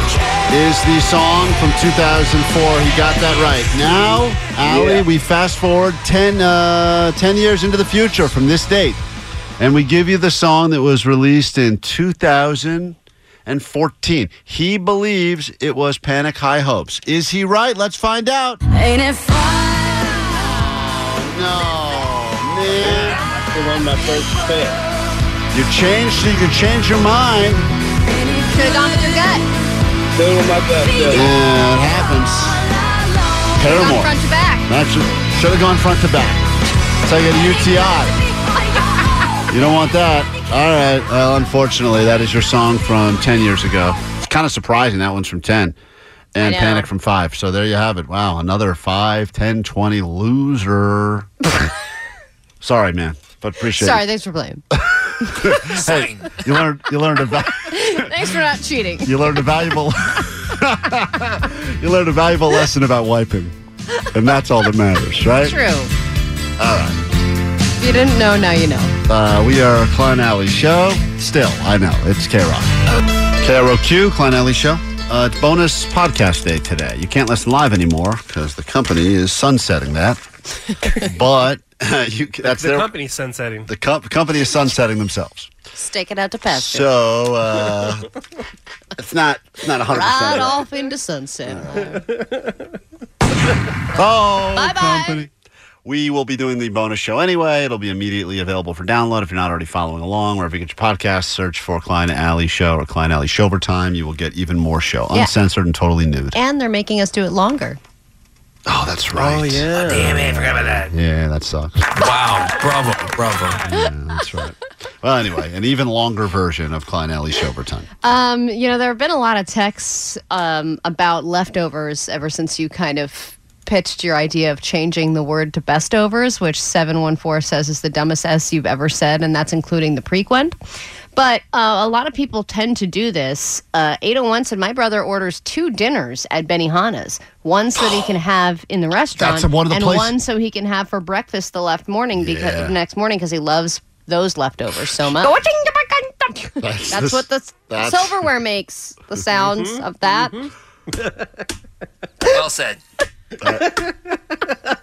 is the song from 2004. He got that right. Now, Allie, we fast forward 10, uh, 10 years into the future from this date, and we give you the song that was released in 2000. and 14. He believes it was Panic High Hopes. Is he right? Let's find out. Ain't it fun? No, man. They won my first pick. You changed, so you could change your mind. Could have gone with your gut. Doing with my best. Yeah, it happens. Paramore. Front to back. Should have gone front to back. Take it to UTI. You don't want that. All right. Well, unfortunately, that is your song from 10 years ago. It's kind of surprising. That one's from 10. And I know. Panic from 5. So there you have it. Wow. Another 5, 10, 20 loser. Sorry, man. But appreciate Sorry, it. thanks for playing. hey, you learned you learned a va- thanks for not cheating. you learned a valuable you learned a valuable lesson about wiping. And that's all that matters, right? True. All right. If you didn't know, now you know. Uh, we are a Klein Alley Show. Still, I know, it's K Rock. KROQ, Klein Alley Show. Uh, it's bonus podcast day today. You can't listen live anymore because the company is sunsetting that. but you, that's the their. company sunsetting. the co- company is sunsetting themselves. Stake it out to pasture. So uh, it's not it's not 100%. right off into sunset. Oh, Bye-bye. company. We will be doing the bonus show anyway. It'll be immediately available for download if you're not already following along. Wherever you get your podcast, search for Klein Alley Show or Klein Alley Showvertime. You will get even more show, Yeah. uncensored and totally nude. And they're making us do it longer. Oh, that's right. Oh, yeah. Damn it, I forgot about that. Yeah, that sucks. Wow, bravo, bravo. That's right. well, anyway, an even longer version of Klein Alley Showvertime. Um, you know, there have been a lot of texts um, about leftovers ever since you kind of pitched your idea of changing the word to bestovers, which 714 says is the dumbest S you've ever said, and that's including the prequent. But uh, a lot of people tend to do this. Uh, 801 said, My brother orders two dinners at Benihana's one so that he can have in the restaurant, one of the and places- one so he can have for breakfast the left morning because Yeah. next morning because he loves those leftovers so much. That's, That's what the that's- Mm-hmm. silverware makes. The sounds of that. Well said.